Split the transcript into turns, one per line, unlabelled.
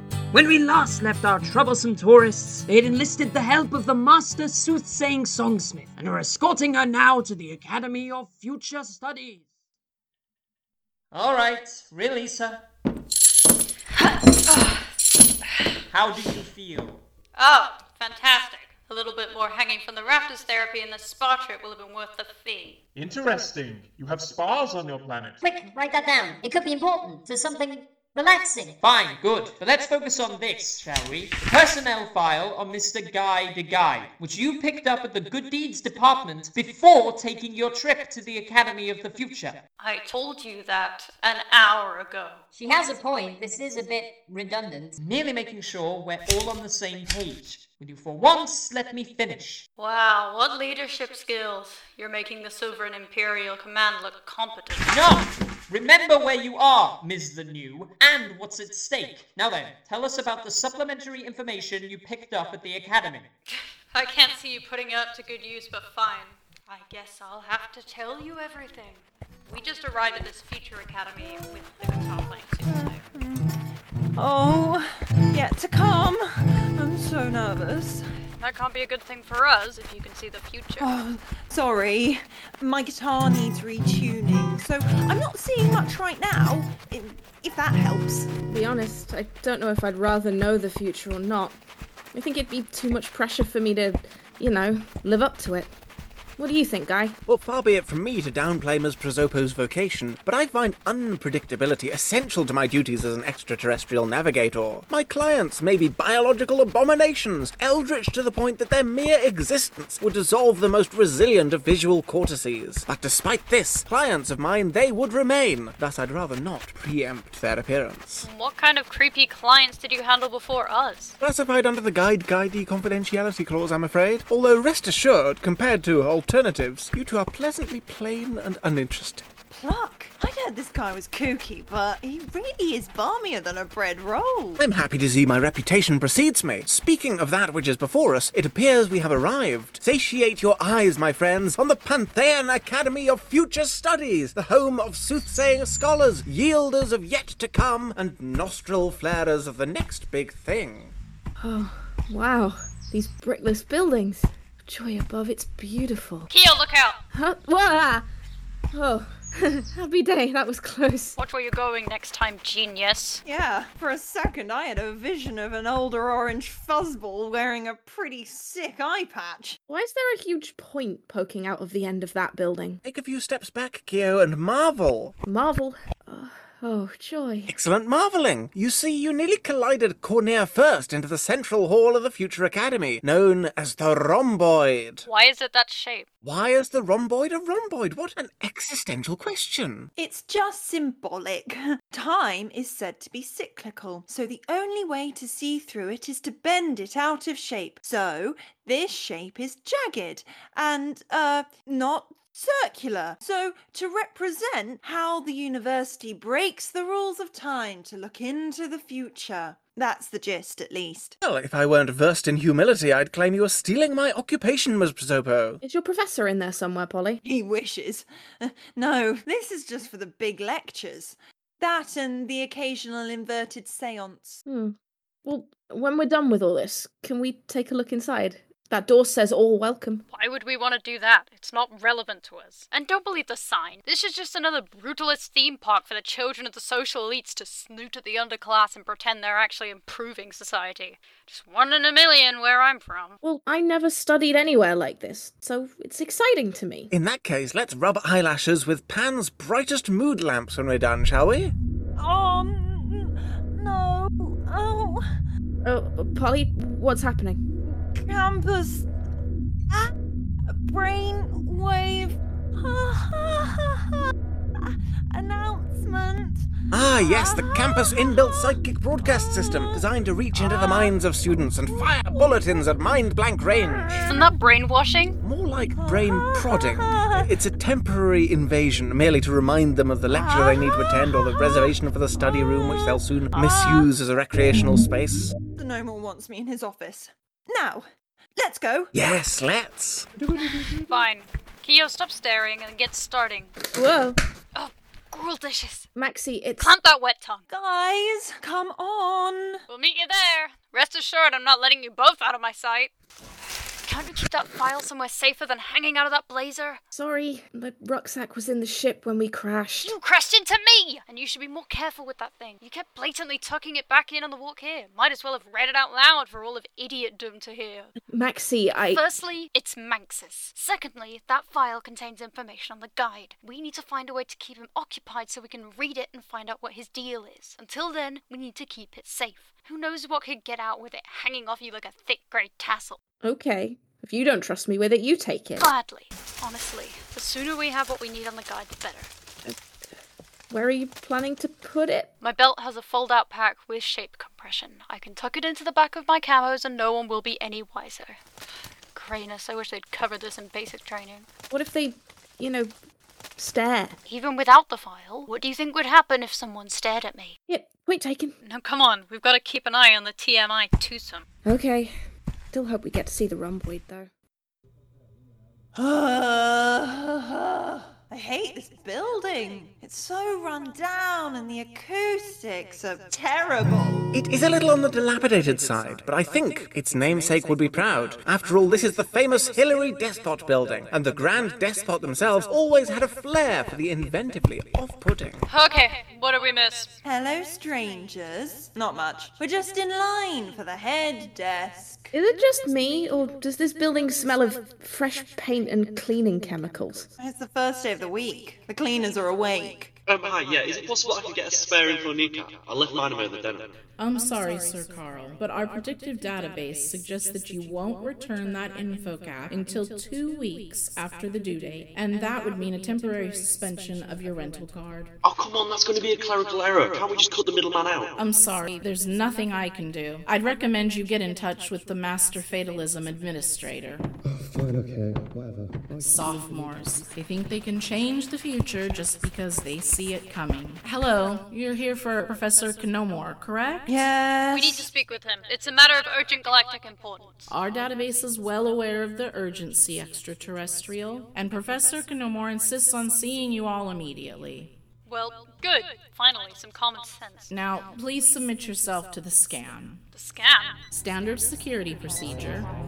When we last left our troublesome tourists, they had enlisted the help of the master soothsaying songsmith and are escorting her now to the Academy of Future Studies.
All right, release her. How do you feel?
Oh, fantastic. A little bit more hanging from the rafters therapy and the spa trip will have been worth the fee.
Interesting. You have spas on your planet.
Quick, write that down. It could be important to something relaxing.
Fine, good. But let's focus on this, shall we? Personnel file on Mr. Guy the Guy, which you picked up at the Good Deeds Department before taking your trip to the Academy of the Future.
I told you that an hour ago.
She has a point. This is a bit redundant.
Merely making sure we're all on the same page. Will you for once let me finish?
Wow, what leadership skills. You're making the Sovereign Imperial Command look competent.
No! Remember where you are, Ms. The New, and what's at stake. Now then, tell us about the supplementary information you picked up at the Academy.
I can't see you putting it up to good use, but fine. I guess I'll have to tell you everything. We just arrived at this future academy with the guitar playing superstar.
Oh, yet to come. I'm so nervous.
That can't be a good thing for us if you can see the future.
Oh, sorry. My guitar needs retuning, so I'm not seeing much right now, i- if that helps.
be honest, I don't know if I'd rather know the future or not. I think it'd be too much pressure for me to, you know, live up to it. What do you think, Guy?
Well, far be it from me to downplay Ms. Prosopo's vocation, but I find unpredictability essential to my duties as an extraterrestrial navigator. My clients may be biological abominations, eldritch to the point that their mere existence would dissolve the most resilient of visual cortices. But despite this, clients of mine they would remain. Thus, I'd rather not preempt their appearance.
What kind of creepy clients did you handle before us?
Classified under the Guide Guidey confidentiality clause, I'm afraid. Although, rest assured, compared to alternatives, you two are pleasantly plain and uninteresting.
Pluck. I'd heard this guy was kooky, but he really is balmier than a bread roll.
I'm happy to see my reputation precedes me. Speaking of that which is before us, it appears we have arrived. Satiate your eyes, my friends, on the Pantheon Academy of Future Studies, the home of soothsaying scholars, yielders of yet to come, and nostril flarers of the next big thing.
Wow, these brickless buildings. Joy above, it's beautiful.
Keo, look out!
Huh? Wah! Oh, happy day, that was close.
Watch where you're going next time, genius.
Yeah, for a second I had a vision of an older orange fuzzball wearing a pretty sick eye patch.
Why is there a huge point poking out of the end of that building?
Take a few steps back, Keo, and marvel.
Marvel. Oh, oh, joy.
Excellent marveling! You see, you nearly collided cornea first into the central hall of the Future Academy, known as the Rhomboid.
Why is it that shape?
Why is the rhomboid a rhomboid? What an existential question.
It's just symbolic. Time is said to be cyclical, so the only way to see through it is to bend it out of shape. So this shape is jagged and, uh, not circular. So to represent how the university breaks the rules of time to look into the future. That's the gist, at least.
Well, if I weren't versed in humility, I'd claim you were stealing my occupation, Ms. Prosopo.
Is your professor in there somewhere, Polly?
He wishes. Uh, No, this is just for the big lectures. That and the occasional inverted seance.
Hmm. Well, when we're done with all this, can we take a look inside? That door says all welcome.
Why would we want to do that? It's not relevant to us. And don't believe the sign. This is just another brutalist theme park for the children of the social elites to snoot at the underclass and pretend they're actually improving society. Just one in a million where I'm from.
Well, I never studied anywhere like this, so it's exciting to me.
In that case, let's rub eyelashes with Pan's brightest mood lamps when we're done, shall we?
Oh, n- no. Oh,
Oh, Polly, what's happening?
campus. Ah, brainwave. announcement.
Ah, yes, the campus inbuilt psychic broadcast system designed to reach into the minds of students and fire bulletins at mind blank range.
Isn't that brainwashing?
More like brain prodding. It's a temporary invasion merely to remind them of the lecture they need to attend or the reservation for the study room, which they'll soon misuse as a recreational space.
The gnomon wants me in his office. Now, let's go.
Yes, let's.
Fine. Kyo, stop staring and get starting.
Whoa,
Oh, gruel dishes.
Maxie, it's
Clamp that wet tongue.
Guys, come on.
We'll meet you there. Rest assured, I'm not letting you both out of my sight. Can't you keep that file somewhere safer than hanging out of that blazer?
sorry. My rucksack was in the ship when we crashed.
You crashed into me! And you should be more careful with that thing. You kept blatantly tucking it back in on the walk here. Might as well have read it out loud for all of idiotdom to hear.
Maxie, I.
Firstly, it's Manxus. Secondly, that file contains information on the guide. We need to find a way to keep him occupied so we can read it and find out what his deal is. Until then, we need to keep it safe. Who knows what could get out with it hanging off you like a thick grey tassel?
Okay. If you don't trust me with it, you take it.
Gladly. Honestly, the sooner we have what we need on the guide, the better.
Where are you planning to put it?
My belt has a fold out pack with shape compression. I can tuck it into the back of my camos and no one will be any wiser. Cranus, I wish they'd covered this in basic training.
What if they, you know, stare?
Even without the file, what do you think would happen if someone stared at me?
Yep, point taken.
No, come on, we've got to keep an eye on the TMI twosome.
Okay. Still hope we get to see the rhomboid, though.
I hate this building. It's so run down and the acoustics are terrible.
It is a little on the dilapidated side, but I think its namesake would be proud. After all, this is the famous Hillary Despot building, and the Grand Despot themselves always had a flair for the inventively off putting.
Okay, what did we miss?
Hello, strangers. Not much. We're just in line for the head desk.
Is it just me, or does this building smell of fresh paint and cleaning chemicals?
It's the first day of the week. The cleaners are awake.
Um, hi, yeah, is it possible I could get a spare info kneecap? I left mine away in the denim.
I'm sorry, Sir Carl, but our predictive database suggests that you won't return that info cap until two weeks after the due date, and that would mean a temporary suspension of your rental card.
Oh, come on, that's going to be a clerical error. Can't we just cut the middleman out?
I'm sorry, there's nothing I can do. I'd recommend you get in touch with the Master Fatalism Administrator.
Fine, okay, whatever.
Sophomores. They think they can change the future just because they see it coming. Hello, you're here for Professor Knomor, correct?
Yes.
We need to speak with him. It's a matter of urgent galactic importance.
Our database is well aware of the urgency, extraterrestrial, and Professor Knomor insists on seeing you all immediately.
Well, good. Finally, some common sense.
Now, please submit yourself to the scan.
The scam?
Standard security procedure.